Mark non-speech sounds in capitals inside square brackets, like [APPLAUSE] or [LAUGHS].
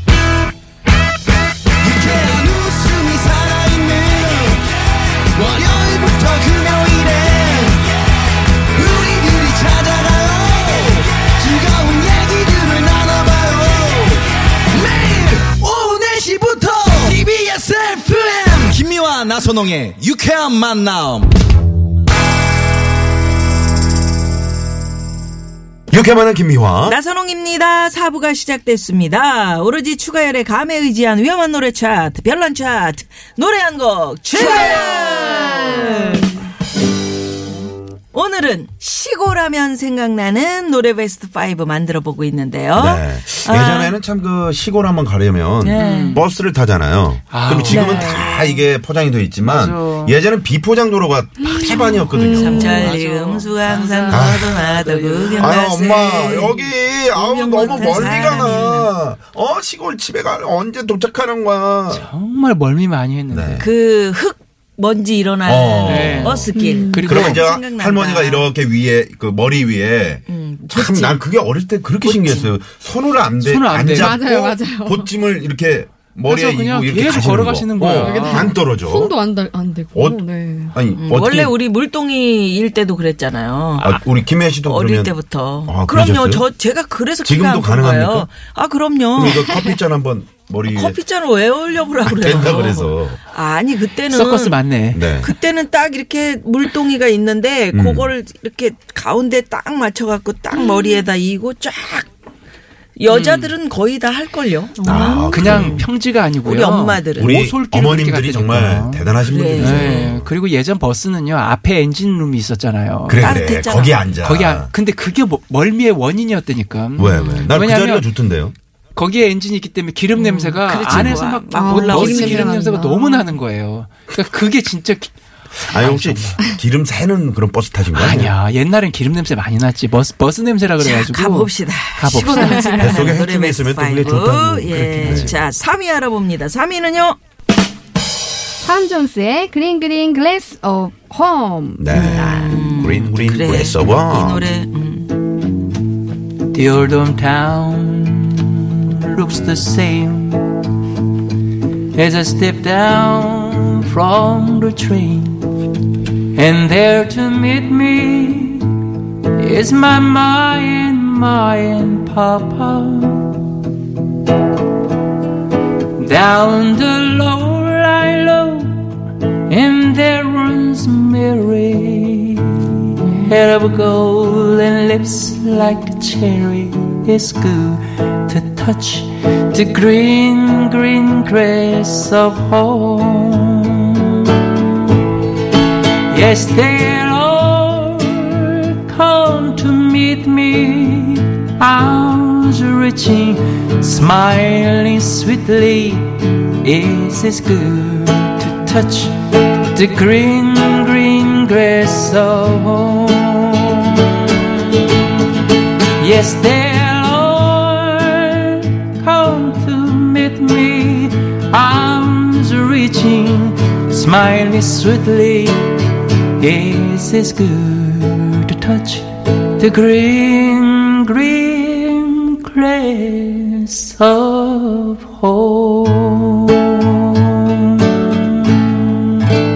유쾌한 웃음이 살아있는 월요일부터 금요일에 우리들이 찾아가요 즐거운 얘기들을 나눠봐요 매일 오후 4시부터 TBS FM 김미와 나선홍의 유쾌한 만남 유쾌만한 김미화. 나선홍입니다. 사부가 시작됐습니다. 오로지 추가열의 감에 의지한 위험한 노래 차트, 별난 차트, 노래 한 곡 추가열! 오늘은 시골하면 생각나는 노래 베스트 5 만들어 보고 있는데요. 아, 네. 예전에는 참 그 시골 한번 가려면 네. 버스를 타잖아요. 그럼 지금은 네. 다 이게 포장이 돼 있지만 예전엔 비포장 도로가 음. 파반이었거든요. 잠자리 음수 항상 너도 나도 아유 구경하세 엄마 여기 아우 운명 너무 같은 멀리 가나. 사람이네. 어 시골 집에 가 언제 도착하는 거야. 정말 멀미 많이 했는데. 네. 그흙 먼지 일어나는 어. 네. 버스길. 그리고 그러면 이제 생각난다. 음, 할머니가 이렇게 위에 그 머리 위에 참 봇짐. 난 그게 어릴 때 그렇게 신기했어요. 손으로 안 돼, 손을 안 안 대고. 잡고 맞아요, 맞아요. 보찜을 이렇게 머리에 그래서 그냥 이고 이렇게 계속 가시는 걸어가시는 거. 거예요. 어, 이렇게 안 떨어져. 손도 안, 달, 안 되고. 어? 네. 아니 음, 어떻게 원래 우리 물동이 일 때도 그랬잖아요. 아, 우리 김혜 씨도 어릴 그러면 때부터. 아, 그럼요. 그러셨어요? 저 제가 그래서 지금도 키가 안 큰 가능합니까? 그러니까 거예요. 아 그럼요. 그럼 이거 커피잔 한번 머리에 [LAUGHS] 커피잔을 왜 올려고 그러고 그래요? 된다 그래서 아니 그때는 서커스 맞네. 네. 음. 그때는 딱 이렇게 물동이가 있는데 그거를 이렇게 가운데 딱 맞춰 갖고 딱 머리에다 이고 쫙 여자들은 거의 다 할 걸요. 음. 아, 음. 그냥 그래요. 평지가 아니고요. 우리 엄마들은. 우리 오솔길로 어머님들이 이렇게 정말 갔겠다. 대단하신 그래. 분들이세요. 네. 그리고 예전 버스는요 앞에 엔진룸이 있었잖아요. 그래 그래 따뜻했잖아. 거기 앉아. 거기 아, 근데 그게 뭐- 멀미의 원인이었다니까. 왜 왜? 난 그 왜냐면 자리가 좋던데요. 거기에 엔진이 있기 때문에 기름 냄새가 그렇지, 안에서 뭐, 막, 막 뭐 올라오고 버스 기름 기름 냄새가 냄새가 너무 나는 거예요. 그러니까 그게 진짜 기- 아니 혹시 기름 새는 그런 버스 타신 거 아니야? 아니야. 옛날엔 기름 냄새 많이 났지. 버스 버스 냄새라 자, 그래가지고. 가봅시다. 가봅시다. 시골 음식 뱃속에 노래 핵심이 베스트 있으면 또 그게 파이브. 좋다고 그렇게, 예. 네. 자, 3위 알아봅니다. 3위는요. 탐 존스의 그린 그린 글래스 오브 홈. 네. 그린 그린 음. 그래. 그레스 이 오버. 노래 음. The old hometown looks the same as I step down from the train. And there to meet me is my ma and my and papa. Down the low I low, and there runs Mary. Hair of gold and lips like a cherry. It's good to touch the green, green grass of home. Yes, they'll all come to meet me. Arms reaching, smiling sweetly. Is it good to touch the green, green grass of home? Yes, they'll all come to meet me. Arms reaching, smiling sweetly. Yes, it's good to touch the green, green grass of